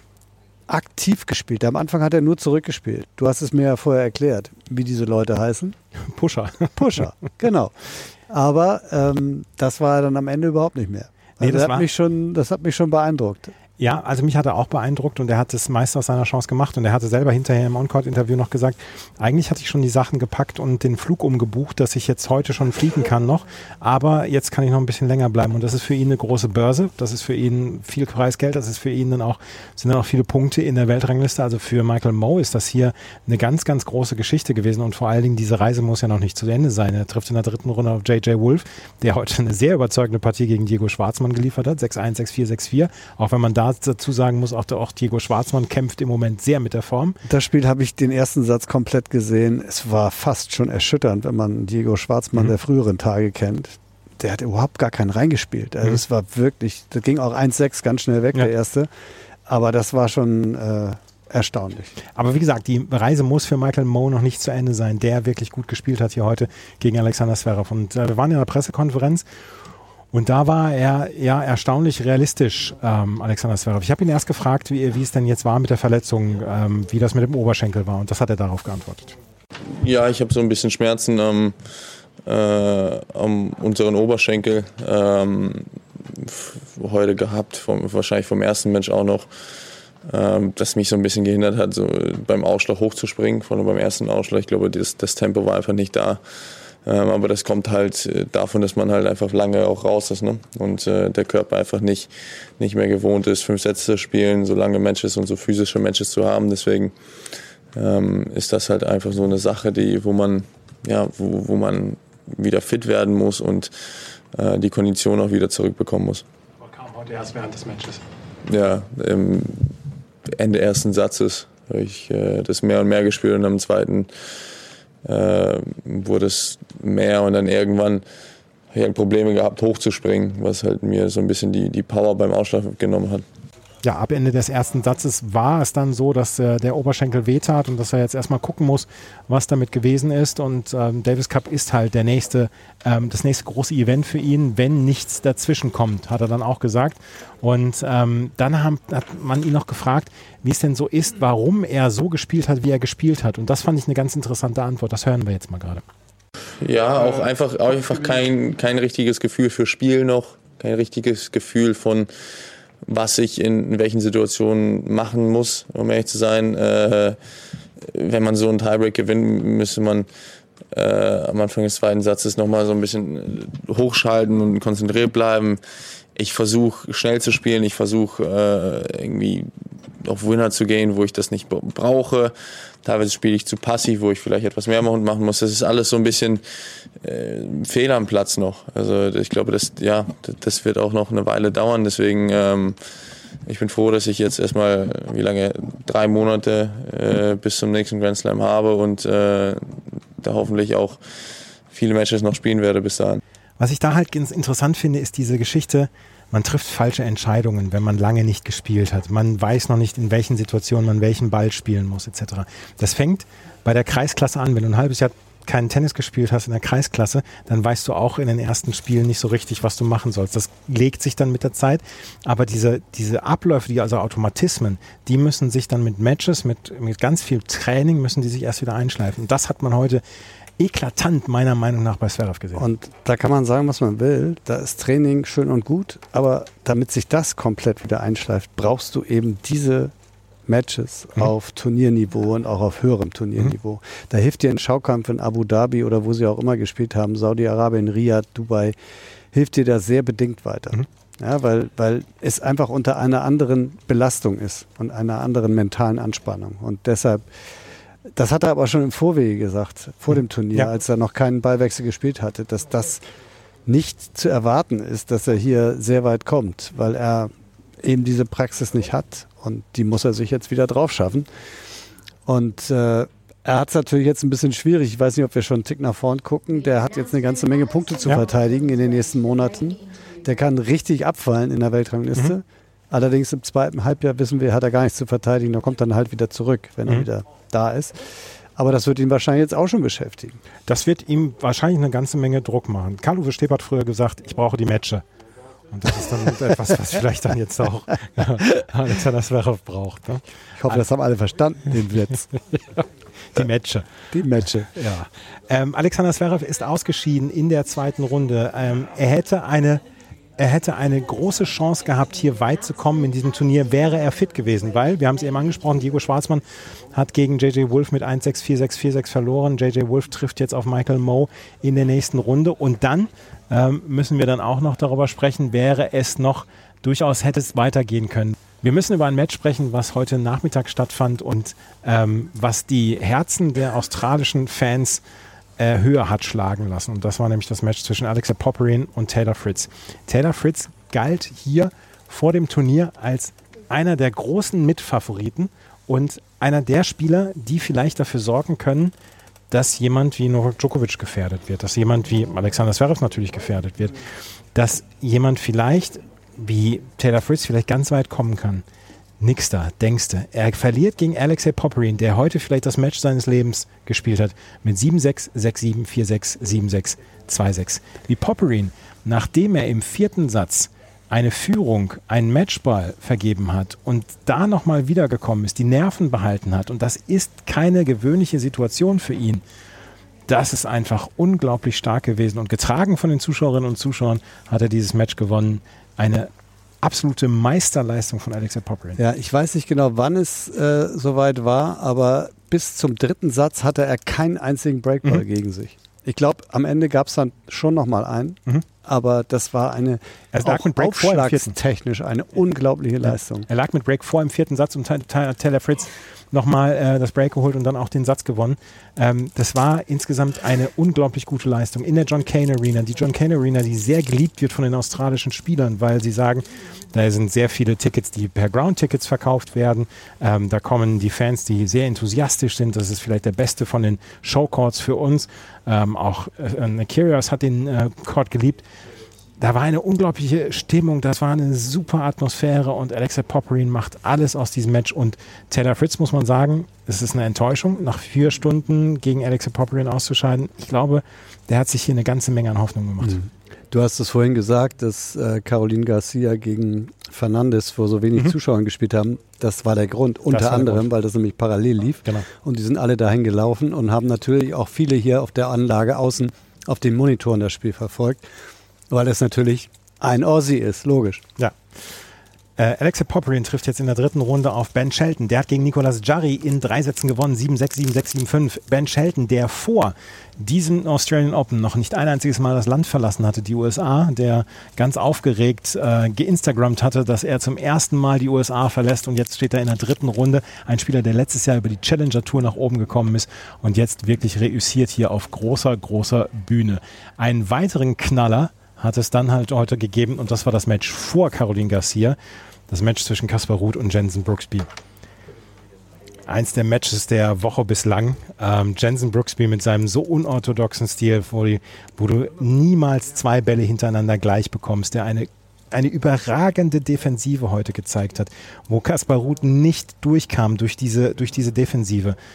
aktiv gespielt. Am Anfang hat er nur zurückgespielt. Du hast es mir ja vorher erklärt, wie diese Leute heißen. Pusher. Pusher, genau. Aber ähm, das war er dann am Ende überhaupt nicht mehr. Also nee, das, das, hat mich schon, das hat mich schon beeindruckt. Ja, also mich hat er auch beeindruckt und er hat das meiste aus seiner Chance gemacht und er hatte selber hinterher im On-Court-Interview noch gesagt, eigentlich hatte ich schon die Sachen gepackt und den Flug umgebucht, dass ich jetzt heute schon fliegen kann noch, aber jetzt kann ich noch ein bisschen länger bleiben und das ist für ihn eine große Börse, das ist für ihn viel Preisgeld, das ist für ihn dann auch, sind dann auch viele Punkte in der Weltrangliste, also für Michael Moe ist das hier eine ganz, ganz große Geschichte gewesen und vor allen Dingen diese Reise muss ja noch nicht zu Ende sein. Er trifft in der dritten Runde auf JJ Wolf, der heute eine sehr überzeugende Partie gegen Diego Schwarzmann geliefert hat, 6-1, 6-4, 6-4, auch wenn man da dazu sagen muss, auch, auch Diego Schwarzmann kämpft im Moment sehr mit der Form. Das Spiel habe ich den ersten Satz komplett gesehen. Es war fast schon erschütternd, wenn man Diego Schwarzmann mhm. der früheren Tage kennt. Der hat überhaupt gar keinen reingespielt. Also mhm. es war wirklich, das ging auch 1-6 ganz schnell weg, ja. der erste. Aber das war schon äh, erstaunlich. Aber wie gesagt, die Reise muss für Michael Moe noch nicht zu Ende sein, der wirklich gut gespielt hat hier heute gegen Alexander Zverev. Und äh, wir waren in der Pressekonferenz und da war er ja erstaunlich realistisch, ähm, Alexander Zverev. Ich habe ihn erst gefragt, wie, wie, es denn jetzt war mit der Verletzung, ähm, wie das mit dem Oberschenkel war. Und das hat er darauf geantwortet. Ja, ich habe so ein bisschen Schmerzen am, äh, am unteren Oberschenkel ähm, heute gehabt, vom, wahrscheinlich vom ersten Mensch auch noch, ähm, das mich so ein bisschen gehindert hat, so beim Ausschlag hochzuspringen, vor allem beim ersten Ausschlag. Ich glaube, das, das Tempo war einfach nicht da. Ähm, aber das kommt halt äh, davon, dass man halt einfach lange auch raus ist ne? und äh, der Körper einfach nicht, nicht mehr gewohnt ist, fünf Sätze zu spielen, so lange Matches und so physische Matches zu haben. Deswegen ähm, ist das halt einfach so eine Sache, die, wo man, ja, wo, wo man wieder fit werden muss und äh, die Kondition auch wieder zurückbekommen muss. Aber kam heute erst während des Matches. Ja, im Ende ersten Satzes habe ich äh, das mehr und mehr gespielt und am zweiten äh, wurde es mehr und dann irgendwann habe ich Probleme gehabt, hochzuspringen, was halt mir so ein bisschen die, die Power beim Ausschlag genommen hat ja, ab Ende des ersten Satzes war es dann so, dass äh, der Oberschenkel wehtat und dass er jetzt erstmal gucken muss, was damit gewesen ist. Und ähm, Davis Cup ist halt der nächste, ähm, das nächste große Event für ihn, wenn nichts dazwischen kommt, hat er dann auch gesagt. Und ähm, dann haben, hat man ihn noch gefragt, wie es denn so ist, warum er so gespielt hat, wie er gespielt hat. Und das fand ich eine ganz interessante Antwort. Das hören wir jetzt mal gerade. Ja, auch einfach, einfach kein, kein richtiges Gefühl für Spiel noch, kein richtiges Gefühl von was ich in welchen Situationen machen muss, um ehrlich zu sein. Äh, wenn man so einen Tiebreak gewinnt, müsste man äh, am Anfang des zweiten Satzes nochmal so ein bisschen hochschalten und konzentriert bleiben. Ich versuche schnell zu spielen, ich versuche äh, irgendwie auf Winner zu gehen, wo ich das nicht brauche. Teilweise spiele ich zu passiv, wo ich vielleicht etwas mehr machen muss. Das ist alles so ein bisschen äh, Fehl am Platz noch. Also ich glaube, das, ja, das wird auch noch eine Weile dauern. Deswegen, ähm, ich bin froh, dass ich jetzt erstmal, wie lange, drei Monate äh, bis zum nächsten Grand Slam habe und äh, da hoffentlich auch viele Matches noch spielen werde bis dahin. Was ich da halt ganz interessant finde, ist diese Geschichte, man trifft falsche Entscheidungen, wenn man lange nicht gespielt hat. Man weiß noch nicht, in welchen Situationen man welchen Ball spielen muss, etc. Das fängt bei der Kreisklasse an. Wenn du ein halbes Jahr keinen Tennis gespielt hast in der Kreisklasse, dann weißt du auch in den ersten Spielen nicht so richtig, was du machen sollst. Das legt sich dann mit der Zeit. Aber diese, diese Abläufe, die also Automatismen, die müssen sich dann mit Matches, mit, mit ganz viel Training, müssen die sich erst wieder einschleifen. Und das hat man heute eklatant meiner Meinung nach bei Zverev gesehen. Und da kann man sagen, was man will. Da ist Training schön und gut, aber damit sich das komplett wieder einschleift, brauchst du eben diese Matches mhm. auf Turnierniveau und auch auf höherem Turnierniveau. Mhm. Da hilft dir ein Schaukampf in Abu Dhabi oder wo sie auch immer gespielt haben, Saudi-Arabien, Riyadh, Dubai, hilft dir da sehr bedingt weiter. Mhm. Ja, weil, weil es einfach unter einer anderen Belastung ist und einer anderen mentalen Anspannung. Und deshalb, das hat er aber schon im Vorwege gesagt, vor dem Turnier, ja. als er noch keinen Ballwechsel gespielt hatte, dass das nicht zu erwarten ist, dass er hier sehr weit kommt, weil er eben diese Praxis nicht hat und die muss er sich jetzt wieder drauf schaffen. Und äh, er hat es natürlich jetzt ein bisschen schwierig. Ich weiß nicht, ob wir schon einen Tick nach vorn gucken. Der hat jetzt eine ganze Menge Punkte zu ja. verteidigen in den nächsten Monaten. Der kann richtig abfallen in der Weltrangliste. Mhm. Allerdings im zweiten Halbjahr wissen wir, hat er gar nichts zu verteidigen. Da kommt dann halt wieder zurück, wenn mhm. er wieder da ist. Aber das wird ihn wahrscheinlich jetzt auch schon beschäftigen. Das wird ihm wahrscheinlich eine ganze Menge Druck machen. Karl-Uwe Stepp hat früher gesagt, ich brauche die Matches. Und das ist dann etwas, was vielleicht dann jetzt auch Alexander Zverev braucht. Ne? Ich hoffe, das haben alle verstanden, den Witz. Die Matche. Die Matche. Ja. Ähm, Alexander Zverev ist ausgeschieden in der zweiten Runde. Ähm, er hätte eine er hätte eine große Chance gehabt, hier weit zu kommen in diesem Turnier, wäre er fit gewesen, weil, wir haben es eben angesprochen, Diego Schwarzmann hat gegen JJ Wolf mit 1-6, 4-6, 4-6 verloren. JJ Wolf trifft jetzt auf Michael Moe in der nächsten Runde und dann ähm, müssen wir dann auch noch darüber sprechen, wäre es noch durchaus hätte es weitergehen können. Wir müssen über ein Match sprechen, was heute Nachmittag stattfand und ähm, was die Herzen der australischen Fans höher hat schlagen lassen. Und das war nämlich das Match zwischen Alexa Popperin und Taylor Fritz. Taylor Fritz galt hier vor dem Turnier als einer der großen Mitfavoriten und einer der Spieler, die vielleicht dafür sorgen können, dass jemand wie Novak Djokovic gefährdet wird, dass jemand wie Alexander Zverev natürlich gefährdet wird, dass jemand vielleicht wie Taylor Fritz vielleicht ganz weit kommen kann. Nix da, denkste. Er verliert gegen Alexei Popperin, der heute vielleicht das Match seines Lebens gespielt hat, mit 7-6, 6-7, 4-6, 7-6, 2-6. Wie Popperin, nachdem er im vierten Satz eine Führung, einen Matchball vergeben hat und da nochmal wiedergekommen ist, die Nerven behalten hat, und das ist keine gewöhnliche Situation für ihn, das ist einfach unglaublich stark gewesen. Und getragen von den Zuschauerinnen und Zuschauern hat er dieses Match gewonnen. Eine absolute Meisterleistung von Alexei Popperin. Ja, ich weiß nicht genau, wann es äh, soweit war, aber bis zum dritten Satz hatte er keinen einzigen Breakball mhm. gegen sich. Ich glaube, am Ende gab es dann schon nochmal einen, mhm. aber das war eine er lag mit Break technisch eine unglaubliche Leistung. Er lag mit Break vor im vierten Satz und Taylor Fritz nochmal äh, das Break geholt und dann auch den Satz gewonnen. Ähm, das war insgesamt eine unglaublich gute Leistung in der John Kane Arena. Die John Kane Arena, die sehr geliebt wird von den australischen Spielern, weil sie sagen, da sind sehr viele Tickets, die per Ground-Tickets verkauft werden. Ähm, da kommen die Fans, die sehr enthusiastisch sind. Das ist vielleicht der beste von den Showcourts für uns. Ähm, auch äh, Kyrgios hat den äh, Court geliebt da war eine unglaubliche Stimmung, das war eine super Atmosphäre und Alexa Popperin macht alles aus diesem Match und Taylor Fritz muss man sagen, es ist eine Enttäuschung, nach vier Stunden gegen Alexa Popperin auszuscheiden. Ich glaube, der hat sich hier eine ganze Menge an Hoffnung gemacht. Mhm. Du hast es vorhin gesagt, dass äh, Caroline Garcia gegen Fernandes vor so wenig mhm. Zuschauern gespielt haben. Das war der Grund, unter anderem, Grund. weil das nämlich parallel lief. Genau. Und die sind alle dahin gelaufen und haben natürlich auch viele hier auf der Anlage außen auf den Monitoren das Spiel verfolgt. Weil es natürlich ein Aussie ist, logisch. Ja. Äh, Alexa Popperin trifft jetzt in der dritten Runde auf Ben Shelton. Der hat gegen Nicolas Jarry in drei Sätzen gewonnen, 7-6, 7-6, 7-5. Ben Shelton, der vor diesem Australian Open noch nicht ein einziges Mal das Land verlassen hatte, die USA, der ganz aufgeregt äh, geinstagrammt hatte, dass er zum ersten Mal die USA verlässt und jetzt steht er in der dritten Runde. Ein Spieler, der letztes Jahr über die Challenger Tour nach oben gekommen ist und jetzt wirklich reüssiert hier auf großer, großer Bühne. Einen weiteren Knaller hat es dann halt heute gegeben und das war das Match vor Caroline Garcia, das Match zwischen Kaspar Ruth und Jensen Brooksby. Eins der Matches der Woche bislang. Ähm, Jensen Brooksby mit seinem so unorthodoxen Stil, wo, du niemals zwei Bälle hintereinander gleich bekommst, der eine eine überragende Defensive heute gezeigt hat, wo Kaspar Ruth nicht durchkam durch diese, durch diese Defensive.